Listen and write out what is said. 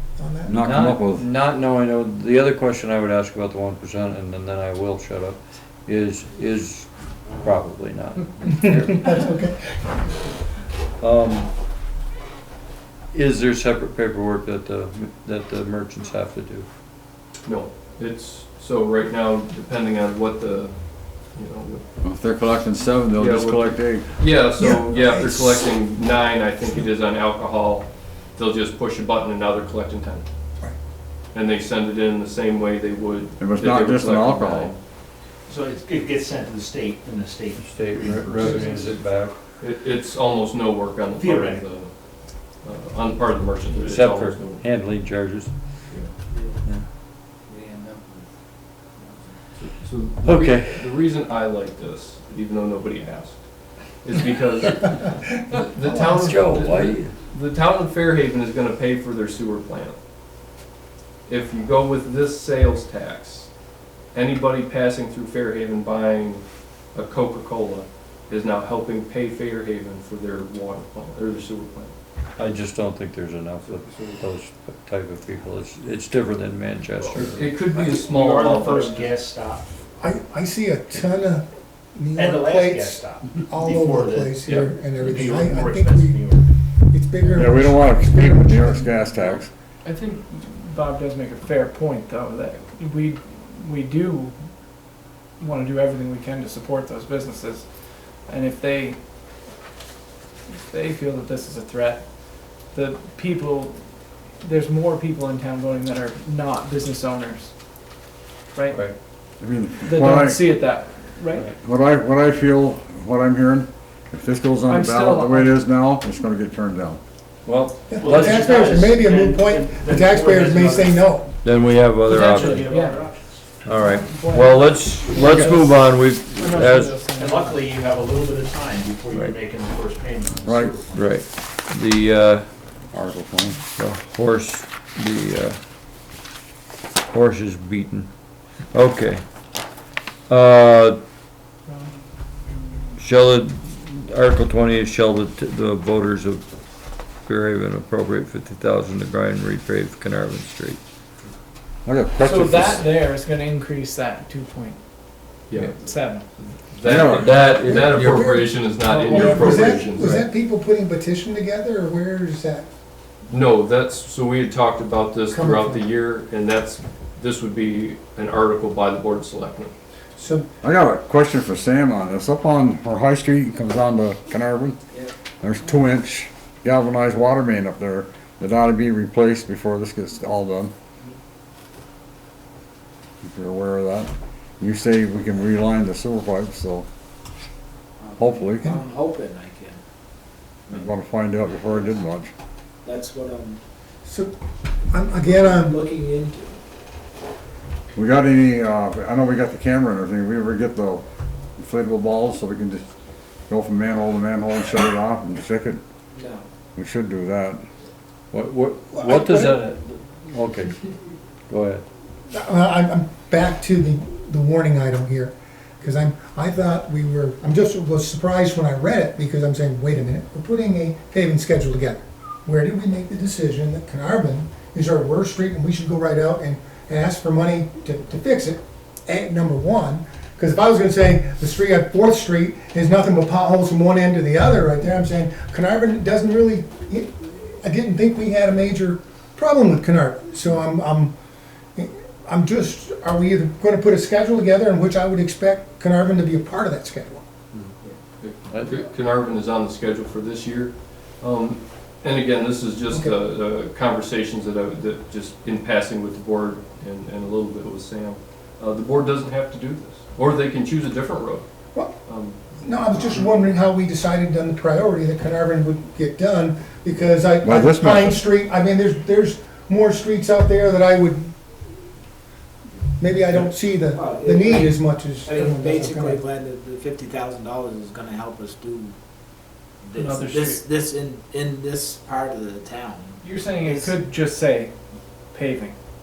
on that? Not come up Not, with, not knowing, uh, the other question I would ask about the one percent, and then then I will shut up, is, is probably not. That's okay. Um, Is there separate paperwork that the, that the merchants have to do? No, it's, so right now, depending on what the, you know, what if they're collecting seven, they'll Yeah, just what- collect eight. Yeah, so, Yeah. yeah, if they're collecting nine, I think it is on alcohol, they'll just push a button and now they're collecting ten. Right. And they send it in the same way they would. It was if they not were just on collecting alcohol. nine. So it's- it gets sent to the state, and the state State re- revenues it back, It, it's almost no work on the part of the, Theoretically. uh, on the part of the merchant. It's except for almost no work. handling charges. So the re- Okay. The reason I like this, even though nobody asked, is because the- the town. of- Oh, Joe, the- why you? The town of Fairhaven is gonna pay for their sewer plant. If you go with this sales tax, anybody passing through Fairhaven buying a Coca-Cola is now helping pay Fairhaven for their water plant, or their sewer plant. I just don't think there's enough of those type of people. It's, it's different than Manchester. It could be a You small are the amount, but first gas stop, I, I see a ton of New and the York last gas plates stop. all before over the the- place here and New everything. York, I, more I think expensive we, New York. it's bigger. Yeah, we don't wanna compete with New York's gas tax. I think Bob does make a fair point, though, that we, we do want to do everything we can to support those businesses. And if they, if they feel that this is a threat, the people, there's more people in town voting that are not business owners, right? Right. I mean, That what I, don't see it that, right? what I, what I feel, what I'm hearing, if this goes on I'm the ballot the still- way it is now, it's gonna get turned down. Well, The Well, Let's- taxpayers may be a moot point, then- the then- taxpayers may say no. then we have other options. Potentially. Potentially, Yeah. other options. All right. Well, let's, let's move on. We've, I'm not sure as, those things- And luckily, you have a little bit of time before you're Right. making the first payment. Right. Right, the, uh, Article twenty. the horse, the, uh, horse is beaten. Okay. Uh, shall the, Article twenty is shall the, t- the voters of Fairhaven appropriate fifty thousand to grind and repave Carnarvon Street? I got a So question for that s- there is going to increase that two point yeah. seven. Yeah. That, that, Yeah. that appropriation is not in your Was that, appropriations. was Oh, that people putting petition together or where is that? No, that's, so we had talked about this Coming throughout the from- year, and that's, this would be an article by the Board of Selectmen. So I got a question for Sam on this. Up on, where High Street comes down to Carnarvon, there's two inch galvanized water main up there that ought to be replaced before this gets all done. If you're aware of that. You say we can reline the sewer pipe, so hopefully, I'm hoping I can. I'm gonna find out before I did much. That's what I'm So, I'm, again, I'm, looking into. We got any, uh, I know we got the camera and everything, we ever get the inflatable balls so we can just go from manhole to manhole and shut it off and check it? No. We should do that. What, what, what does that, okay, go ahead. I'm, I'm back to the, the warning item here. Cause I'm, I thought we were, I'm just was surprised when I read it because I'm saying, wait a minute, we're putting a paving schedule together. Where did we make the decision that Carnarvon is our worst street and we should go right out and, and ask for money to, to fix it? At number one, cause if I was gonna say the street on Fourth Street is nothing but potholes from one end to the other right there, I'm saying Carnarvon doesn't really, it- I didn't think we had a major problem with Carnarvon. So I'm, I'm I'm just, are we either gonna put a schedule together in which I would expect Carnarvon to be a part of that schedule? Car- Carnarvon is on the schedule for this year. Um, And again, this is just uh, uh, conversations that I, that just in passing with the board and, and a little bit with Sam. Uh, The board doesn't have to do this, or they can choose a different road. Well- Um, No, I was just wondering how we decided on the priority that Carnarvon would get done, because I, Well, this Pine must- Street, I mean, there's, there's more streets out there that I would, maybe I don't see the, the need as much as. I mean, basically, glad that the fifty thousand dollars is gonna help us do this, Another this, this in, in this part of the town. You're saying it could just say paving.